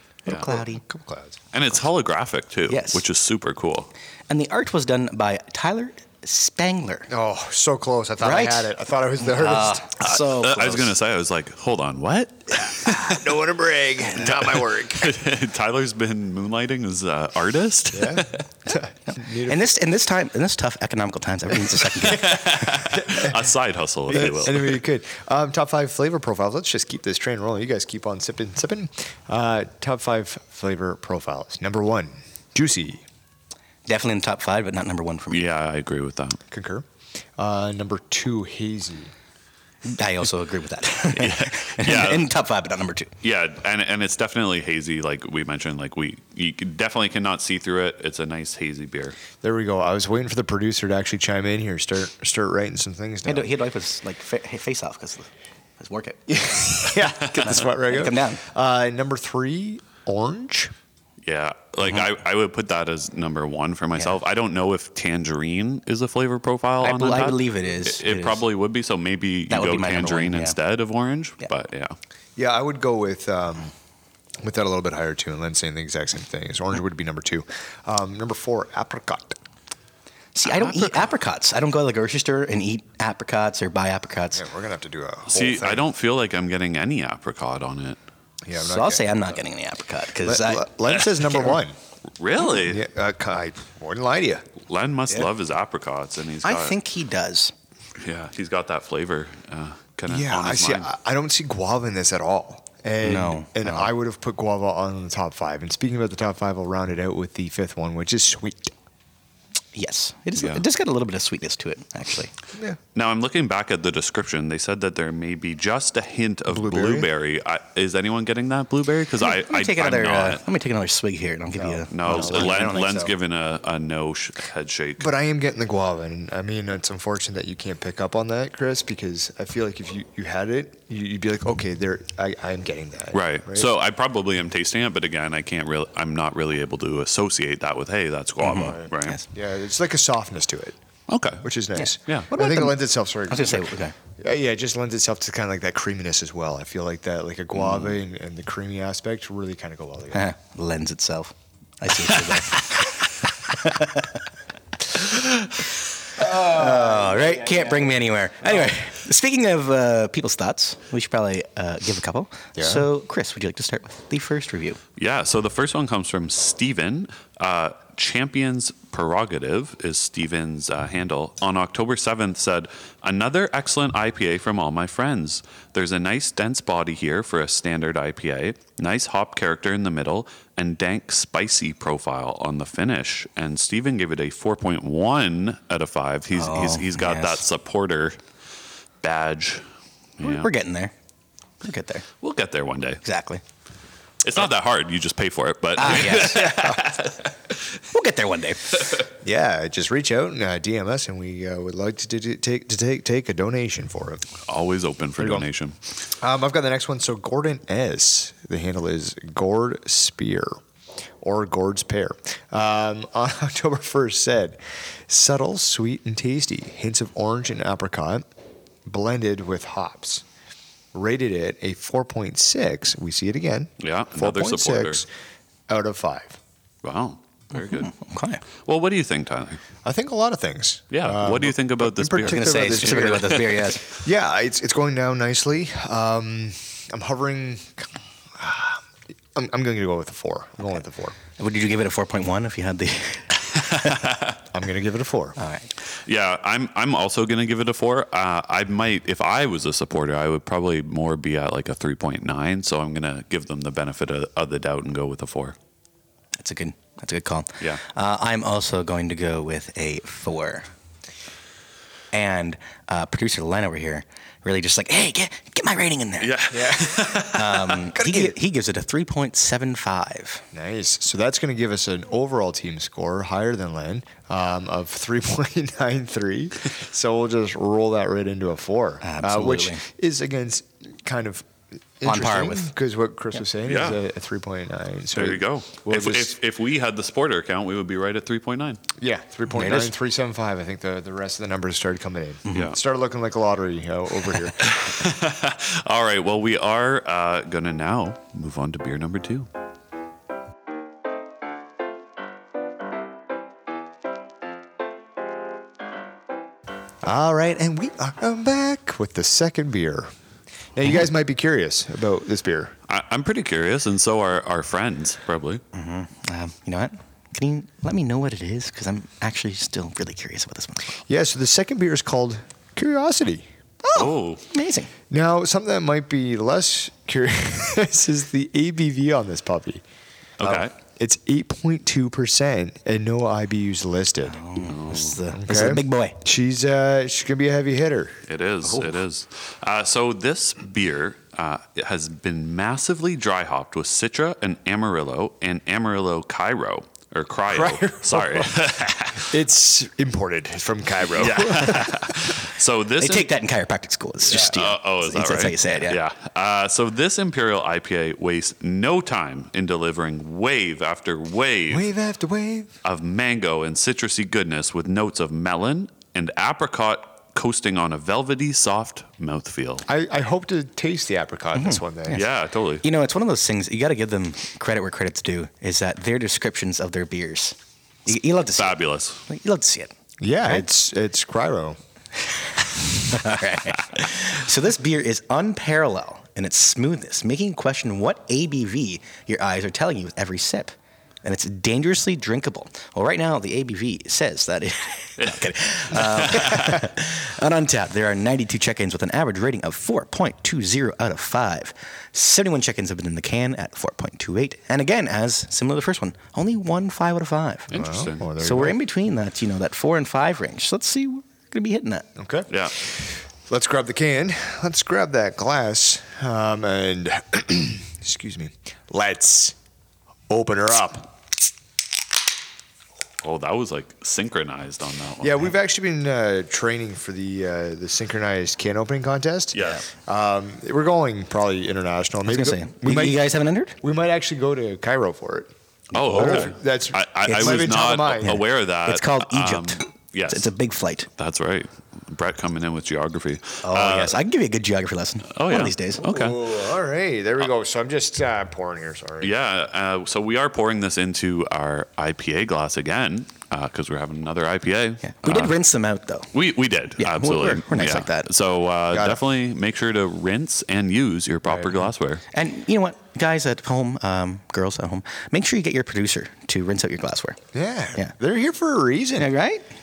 A little Yeah. cloudy. couple clouds. And it's holographic too, Yes. which is super cool. And the art was done by Tyler Spangler. Oh, so close. I thought Right? I had it. I thought I was the hardest. so Uh, I was close. gonna say, I was like, hold on, what? Don't want to brag. Not my work. Tyler's been moonlighting as an artist. yeah. In this in this time in this tough economical times, everything's a second. gig. a side hustle, if you will. Anyway, you could. Um, top five flavor profiles. Let's just keep this train rolling. You guys keep on sipping, sipping. Uh, top five flavor profiles. Number one, juicy. Definitely in the top five, but not number one for me. Yeah, I agree with that. Concur. Uh, number two, hazy. I also agree with that. Yeah. in, the top five, but not number two. Yeah, and and it's definitely hazy, like we mentioned. Like we, you c- definitely cannot see through it. It's a nice hazy beer. There we go. I was waiting for the producer to actually chime in here. Start start writing some things He down. had, to, he had to wipe his like fa- face off because his workout. yeah, get the sweat right out. Come down. Uh, number three, orange. Yeah, like Uh-huh. I, I would put that as number one for myself. I don't know if tangerine is a flavor profile. I on bel- I Untappd. believe it is. It, It is. probably would be. So maybe you That would go be my number tangerine one, yeah. instead of orange. Yeah. But yeah, Yeah, I would go with um, with that a little bit higher too, and then saying the exact same thing. As orange would be number two. Um, number four, apricot. See, I don't eat apricots. I don't go to the grocery store and eat apricots or buy apricots. Yeah, we're gonna have to do a whole see, thing. I don't feel like I'm getting any apricot on it. Yeah, I'm so not I'll getting- say I'm not getting any apricot because Le- I. Le- Len says number Can't- one. Really, Yeah, uh, I wouldn't lie to you. Len must love his apricots, and he's. I Got, think he does. Yeah, he's got that flavor. Uh, kind of Yeah, on I his see. mind. I, I don't see guava in this at all. And, No, and no. I would have put guava on the top five. And speaking about the top five, I'll round it out with the fifth one, which is sweet. Yes, it is. Yeah. It does got a little bit of sweetness to it, actually. Yeah. Now I'm looking back at the description. They said that there may be just a hint of Blueberry? blueberry. I, is anyone getting that blueberry? Because I, Let me I take I'm another. Uh, not. let me take another swig here, and I'll give you. A, no, I don't Len, think Len's so. giving a, a no sh- head shake. But I am getting the guava, and I mean it's unfortunate that you can't pick up on that, Chris, because I feel like if you, you had it, you, you'd be like, okay, there, I I am getting that. right. So I probably am tasting it, but again, I can't really. I'm not really able to associate that with hey, that's guava, right? Mm-hmm. Yes. yeah, it's like a softness to it, Okay. which is nice. Yeah. What I about think it the- lends itself. Sorry, I was gonna say. Okay. Yeah, yeah, it just lends itself to kind of like that creaminess as well. I feel like that, like a guava Mm. and, and the creamy aspect really kind of go well together. Uh, lends itself. I see. What you're doing. All Oh, right, can't bring me anywhere. Anyway, speaking of uh, people's thoughts, we should probably uh, give a couple. Yeah. So, Chris, would you like to start with the first review? Yeah. So the first one comes from Steven. Uh, Champions Prerogative is Steven's uh, handle. On October 7th, said, Another excellent IPA from all my friends. There's a nice dense body here for a standard IPA, nice hop character in the middle, and dank, spicy profile on the finish. And Steven gave it a 4.1 out of 5. He's, he's, Oh, he's got yes. that supporter badge. We're- Yeah. We're getting there. We'll get there. We'll get there one day. Exactly. It's not that hard. You just pay for it. But Ah, yes. we'll get there one day. Yeah, just reach out and uh, DM us, and we uh, would like to, do- take to take take a donation for it. always open for There you go. donation. Um, I've got the next one. So Gordon S. The handle is Gord Spear or Gord's Pear. Um, on October 1st said, subtle, sweet, and tasty. Hints of orange and apricot blended with hops. Rated it a 4.6. We see it again. Yeah, another supporter. 4.6 out of 5. Wow. Very good. Okay. Well, what do you think, Tyler? I think a lot of things. Yeah. Um, what do you think about this beer? I was going to say About this specifically beer. about this beer, yes. Yeah, it's it's going down nicely. Um, I'm hovering. I'm, I'm going to go with a four. I'm going with the four. Would you give it a 4.1 if you had the. I'm going to give it a four. All right. Yeah, I'm. I'm also going to give it a four. Uh, I might, if I was a supporter, I would probably more be at like a three point nine. So I'm going to give them the benefit of, of the doubt and go with a four. That's a good. That's a good call. Yeah. Uh, I'm also going to go with a four. And uh, producer Len over here really just like, hey, get get my rating in there. Um, Yeah. He, gi- he gives it a three point seven five. Nice. So that's going to give us an overall team score higher than Lynn um, of 3.93. so we'll just roll that right into a four, uh, which Absolutely. is against kind of On par interesting with- because what Chris was saying Yeah. is a, a 3.9. So There you go. We'll if, just- if, if we had the supporter account, we would be right at 3.9. yeah, 3.9375. I think the, the rest of the numbers started coming in. Mm-hmm. Yeah. Started looking like a lottery uh, over here. All right. Well, we are uh, going to now move on to beer number two. All right, and we are back with the second beer. Now, you Mm-hmm. guys might be curious about this beer. I, I'm pretty curious, and so are our friends, probably. Um, you know what? Can you let me know what it is? Because I'm actually still really curious about this one. Yeah, so the second beer is called Curiosity. Oh, Amazing. Now, something that might be less curious is the ABV on this puppy. Uh, okay. It's 8.2% and no IBUs listed. Oh. Mm-hmm. This is the, this is Okay. the big boy. She's uh, she's going to be a heavy hitter. It is. Oh. It is. Uh, so this beer uh, it has been massively dry hopped with Citra and Amarillo and Amarillo Cairo or Cryo. Sorry. It's imported from Cairo. so this They take that in chiropractic school. It's just steel. Uh, oh, is that right? It's- That's how you say it. Yeah. Uh, so this Imperial IPA wastes no time in delivering wave after wave, Wave after wave. of mango and citrusy goodness with notes of melon and apricot coasting on a velvety, soft mouthfeel. I, I hope to taste the apricot in this one then. Yeah, totally. You know, it's one of those things you got to give them credit where credit's due. Is that their descriptions of their beers? You, you love to see. It. Fabulous. Like, You love to see it. Yeah, it's it's Cryo. All right. so this beer is unparalleled in its smoothness, making you question what ABV your eyes are telling you with every sip. And it's dangerously drinkable. Well, right now the ABV says that it. No, I'm kidding. Um, on Untapped, there are 92 check-ins with an average rating of 4.20 out of 5. 71 check-ins have been in the can at 4.28, and again, as similar to the first one, only one 5 out of 5. Interesting. Oh, there So you we're in between that, you know, that 4 and 5 range. So let's see, we're going to be hitting that. go. Okay. Yeah. Let's grab the can. Let's grab that glass. Um, and excuse me. Let's open her up. Oh, that was like synchronized on that one. Yeah, we've actually been uh, training for the uh, the synchronized can opening contest. Yeah. Um, we're going probably international. I Maybe was go- gonna say, we you, might you guys haven't entered? we might actually go to Cairo for it. Oh, I don't know okay. if that's I, I, I might be was top not of mind. aware of that. It's called Um, Egypt. yes, It's, it's a big flight. that's right. Brett coming in with geography. Oh, yes. I can give you a good geography lesson. Uh, Oh, One yeah. of these days. Okay. Oh, all right, there we go. So I'm just uh, pouring here. Sorry. Yeah. Uh, so we are pouring this into our IPA glass again because we're having another IPA. Yeah. We did Uh, rinse them out, though. we, we did Yeah, we're- absolutely. we're- we're nice like that. So uh, Got it. definitely make sure to rinse and use your proper glassware. And you know what? Guys at home, um, girls at home, make sure you get your producer to rinse out your glassware. Yeah. Yeah. They're here for a reason. Yeah, right?